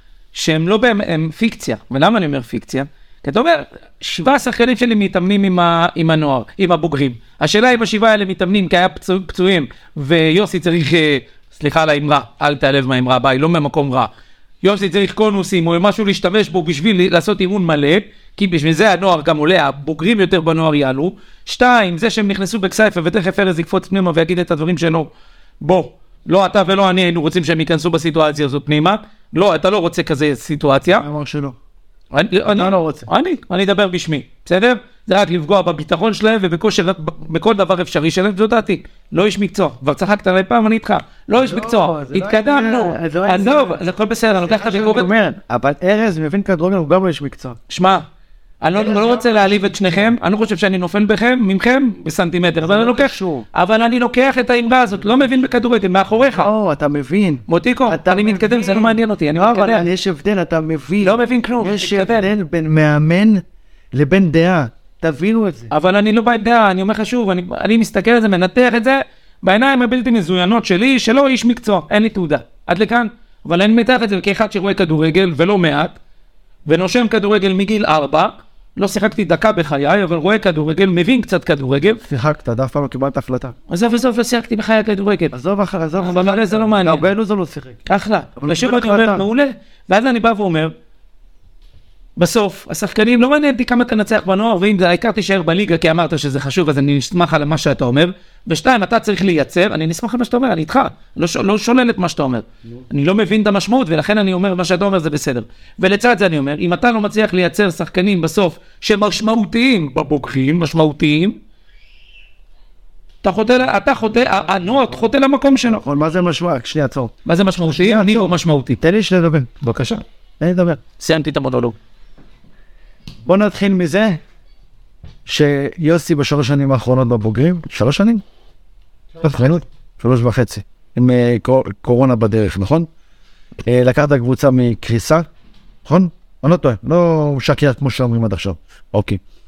שהם לא באמת, הם פיקציה. ולמה אני אומר פיקציה? כי אתה אומר, שבעה שחקנים שלי מתאמנים עם, ה, עם הנוער, עם הבוגרים. השאלה אם השבעה האלה מתאמנים, כי היה פצוע, פצועים, ויוסי צריך, אה, סליחה על האמרה, אל תיעלב מהאמרה, ביי, לא ממקום רע. יוסי צריך קונוסים או משהו להשתמש בו בשביל לעשות אימון מלא, כי בשביל זה הנוער גם עולה, הבוגרים יותר בנוער יעלו. שתיים, זה שהם נכנסו בכסייפה ותכף ארז יקפוץ פנימה ויגיד את הדברים שלו. בוא, לא אתה ולא אני היינו רוצים שהם ייכנסו בסיטואציה הזאת פנימה. לא, אתה לא רוצה כזה סיטואציה. אמר שלא. אני, אני לא רוצה. אני, אני אדבר בשמי, בסדר? זה רק לפגוע בביטחון שלהם ובכושר, בכל דבר אפשרי שלהם, זו דעתי. לא איש מקצוע, כבר צחקת עליי פעם, אני איתך. לא איש מקצוע, זה לא התקדמנו, העניין, זה לא העניין. עזוב, זה הכל בסדר, אני לוקח את אה. הביקורת. אבל ארז מבין כדורגל הוא גם לא איש מקצוע. שמע, אני כן, לא- לא רוצה להעליב את שניכם, אני חושב שאני נופל בכם, ממכם, בסנטימטר, אבל אני לוקח, קשור. אבל אני לוקח את האמרה הזאת, לא מבין בכדורגל, מאחוריך. או, אתה מבין. מוטיקו, לא. אתה אני מתקדם, מבין. זה לא מעניין אותי, אני לא, אבל מתקדם. יש הבדל, אתה מבין. לא מבין כלום, יש מתקדם. הבדל בין מאמן לבין דעה. תבינו את זה. אבל אני לא בעדה, אני אומר לך שוב, אני, אני מסתכל על זה, מנתח את זה, בעיניים הבלתי מזוינות שלי, שלא איש מקצוע, אין לי תעודה. עד לכאן. אבל אני מתח את זה כאחד שרואה כדורגל, ולא מעט, ונושם כדורגל מגיל ארבע, לא שיחקתי דקה בחיי, אבל רואה כדורגל, מבין קצת כדורגל, שיחקת, אתה אף פעם לא קיבלת החלטה. עזוב עזוב, לא שיחקתי בחיי כדורגל. עזוב אחר, עזוב. אבל הרי זה לא מעניין. הרבה אלו זה לא שיחק. אחלה. אבל ושוב הוא אני אומר, החלטה. מעולה. ואז אני בא ואומר, בסוף, השחקנים, לא מעניין אותי כמה תנצח בנוער, ואם זה העיקר תישאר בליגה, כי אמרת שזה חשוב, אז אני נסמך על מה שאתה אומר. ושתיים, אתה צריך לייצר, אני נסמך על מה שאתה אומר, אני איתך. לא, ש- לא שולל את מה שאתה אומר. אני לא מבין את המשמעות, ולכן אני אומר, מה שאתה אומר זה בסדר. ולצד זה אני אומר, אם אתה לא מצליח לייצר שחקנים בסוף, שמשמעותיים בבוגרים, משמעותיים, אתה חוטא, ל- אתה חוטא, ה- הנוער חוטא למקום שלו. נכון, מה זה משמעות? שנייה, עצור. מה זה משמעותי? אני לא משמעותי. תן לי שנייה לדבר. בבקשה. תן לי לדבר. סיימתי את המונולוג. בוא נתחיל מזה שיוסי בשלוש שנים האחרונות בבוגרים, שלוש שנים? אחריות. שלוש וחצי. עם אה, קור- קורונה בדרך, נכון? אה, לקח את הקבוצה מקריסה, נכון? אני לא טועה, לא משקר כמו שאומרים עד עכשיו. אוקיי.